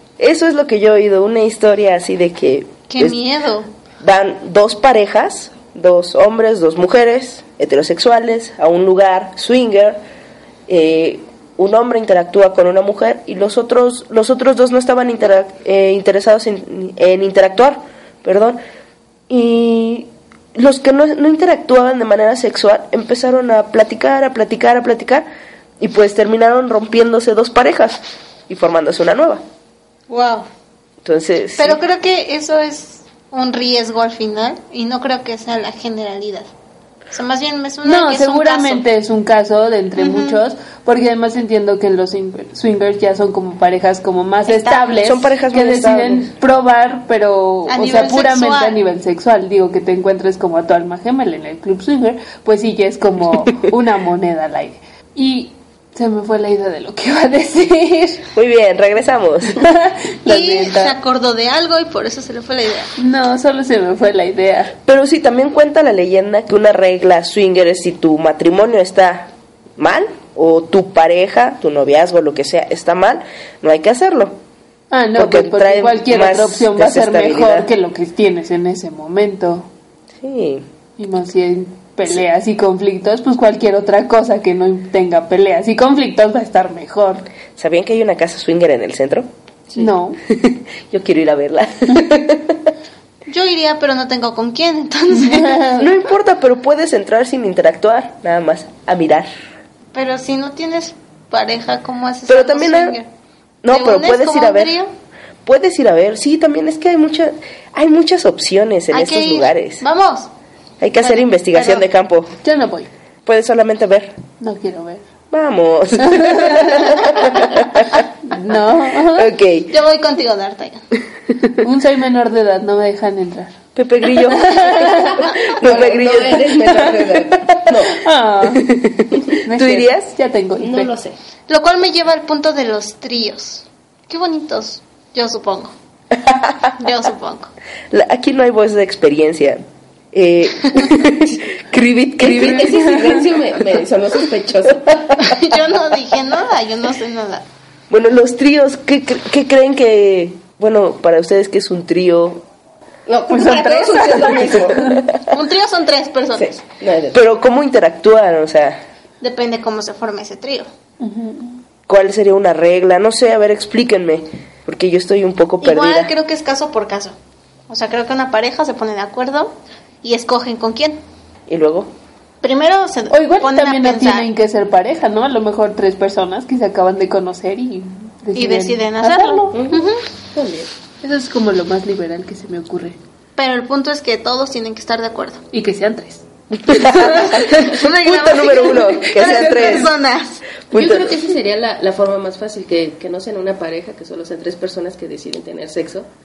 Eso es lo que yo he oído, una historia así de que ¡Qué es- miedo! van dos parejas, dos hombres, dos mujeres, heterosexuales, a un lugar swinger. eh, un hombre interactúa con una mujer y los otros, los otros dos no estaban interac- eh, interesados en, en interactuar, perdón. Y los que no, no interactuaban de manera sexual empezaron a platicar, a platicar, a platicar y pues terminaron rompiéndose dos parejas y formándose una nueva. ¡Wow! Entonces, Pero sí. creo que eso es un riesgo al final y no creo que sea la generalidad. O sea, más bien me suena No, que es un seguramente es un caso de entre Ujú. muchos, porque además entiendo que en los swing- swingers ya son como parejas como más Estables. estables, Son parejas que muy deciden estables. probar, pero A o sea, nivel puramente sexual. a nivel sexual, digo que te encuentres como a tu alma gemela en el club swinger, pues sí ya es como una moneda al aire. Y se me fue la idea de lo que iba a decir. muy bien, regresamos. caso. Lo Y siento. se acordó de algo y por eso se le fue la idea. No, solo se me fue la idea. Pero sí, también cuenta la leyenda que una regla swinger es si tu matrimonio está mal o tu pareja, tu noviazgo, lo que sea, está mal, no hay que hacerlo. Ah, no, Porque pues, porque trae cualquier más otra opción va a ser mejor desestabilidad. que lo que tienes en ese momento. Sí. Y más si hay peleas y conflictos, pues cualquier otra cosa que no tenga peleas y conflictos va a estar mejor. ¿Sabían que hay una casa swinger en el centro? No. Yo quiero ir a verla. Yo iría, pero no tengo con quién, entonces. no importa, pero puedes entrar sin interactuar, nada más, a mirar. pero si no tienes pareja, ¿cómo haces? Pero algo también hay- swinger? No, ¿Te pero unes puedes como ir a un ver. trío? Puedes ir a ver, sí, también es que hay, mucha, hay muchas opciones en Hay estos que ir. lugares. Vamos. Hay que hacer Pero- investigación pero- de campo. Yo no voy. Puedes solamente ver. No quiero ver. Vamos. No. ok. Yo voy contigo, D'Artagnan. Un soy menor de edad, no me dejan entrar. Pepe Grillo. Pepe Grillo. No eres menor de edad. No, Ah. No es ¿Tú cierto. irías? Ya tengo IP. no lo sé. Lo cual me lleva al punto de los tríos. Qué bonitos. Yo supongo. Yo supongo. La- aquí no hay voz de experiencia. Eh, cribit, cribit. Ese silencio me, me sonó sospechoso. yo no dije nada, yo no sé nada. Bueno, los tríos, ¿qué, cre- qué creen que, bueno, para ustedes que es un trío? No, pues para todos ustedes lo mismo. Un trío son tres personas. No, no, no. Pero ¿cómo interactúan? O sea, Depende cómo se forme ese trío. ¿cuál sería una regla? No sé, a ver, explíquenme, porque yo estoy un poco perdida. Igual creo que es caso por caso. O sea, creo que una pareja se pone de acuerdo y escogen con quién. Y luego, Primero se O igual ponen también a no pensar tienen que ser pareja, ¿no? A lo mejor tres personas que se acaban de conocer y deciden, y deciden hacerlo. Ujú. También. Eso es como lo más liberal que se me ocurre. Pero el punto es que todos tienen que estar de acuerdo. Y que sean tres. Una punto número uno, que sean tres. personas. Yo Punto. creo que esa sería la, la forma más fácil, que, que no sean una pareja, que solo sean tres personas que deciden tener sexo.